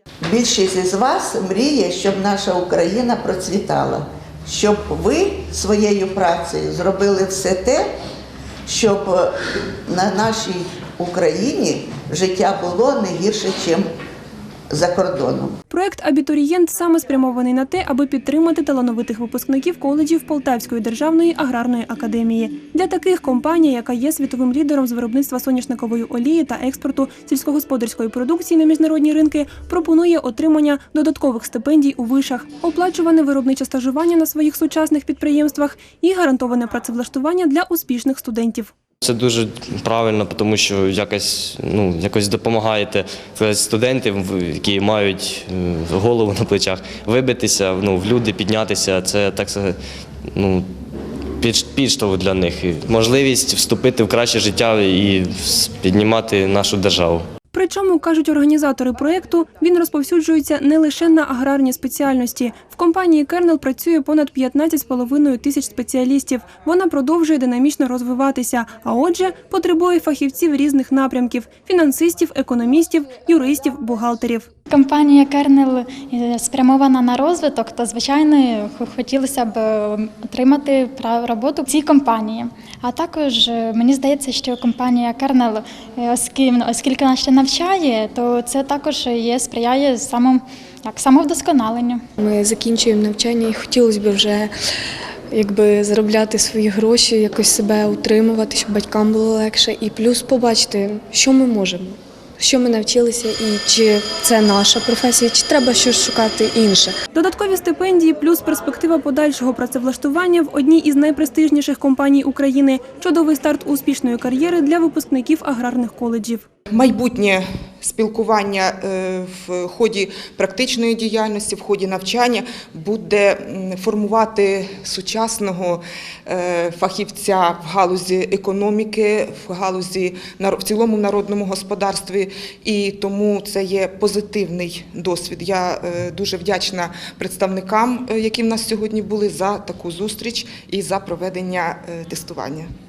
Більшість із вас мріє, щоб наша Україна процвітала, щоб ви своєю працею зробили все те, щоб е, на нашій Україні життя було не гірше, ніж за кордоном. Проект Абітурієнт саме спрямований на те, аби підтримати талановитих випускників коледжів Полтавської державної аграрної академії. Для таких компанія, яка є світовим лідером з виробництва соняшникової олії та експорту сільськогосподарської продукції на міжнародні ринки, пропонує отримання додаткових стипендій у вишах, оплачуване виробниче стажування на своїх сучасних підприємствах і гарантоване працевлаштування для успішних студентів. Це дуже правильно, тому що якось, ну, якось допомагаєте студентам, які мають е, голову на плечах, вибитися, ну, в люди піднятися. Це так ну, підштовх для них. Можливість вступити в краще життя і піднімати нашу державу. Причому, кажуть організатори проєкту, він розповсюджується не лише на аграрні спеціальності. В компанії Кернел працює понад 15,5 тисяч спеціалістів. Вона продовжує динамічно розвиватися, а отже, потребує фахівців різних напрямків: фінансистів, економістів, юристів, бухгалтерів. Компанія Кернел спрямована на розвиток, то звичайно хотілося б е, отримати роботу в цій компанії. А також е, мені здається, що компанія Кернел, е, оскільки, оскільки вона ще навчає, то це також є сприяє самому як самовдосконаленню. Ми закінчуємо навчання і хотілося б вже якби заробляти свої гроші, якось себе утримувати, щоб батькам було легше. І плюс побачити, що ми можемо, що ми навчилися, і чи це наша професія, чи треба щось шукати інше. Додаткові стипендії плюс перспектива подальшого працевлаштування в одній із найпрестижніших компаній України. Чудовий старт успішної кар'єри для випускників аграрних коледжів. майбутнє спілкування е, в ході практичної діяльності, в ході навчання буде формувати сучасного е, фахівця в галузі економіки, в галузі в цілому народному господарстві. І тому це є позитивний досвід. Я е, дуже вдячна представникам, які в нас сьогодні були, за таку зустріч і за проведення тестування.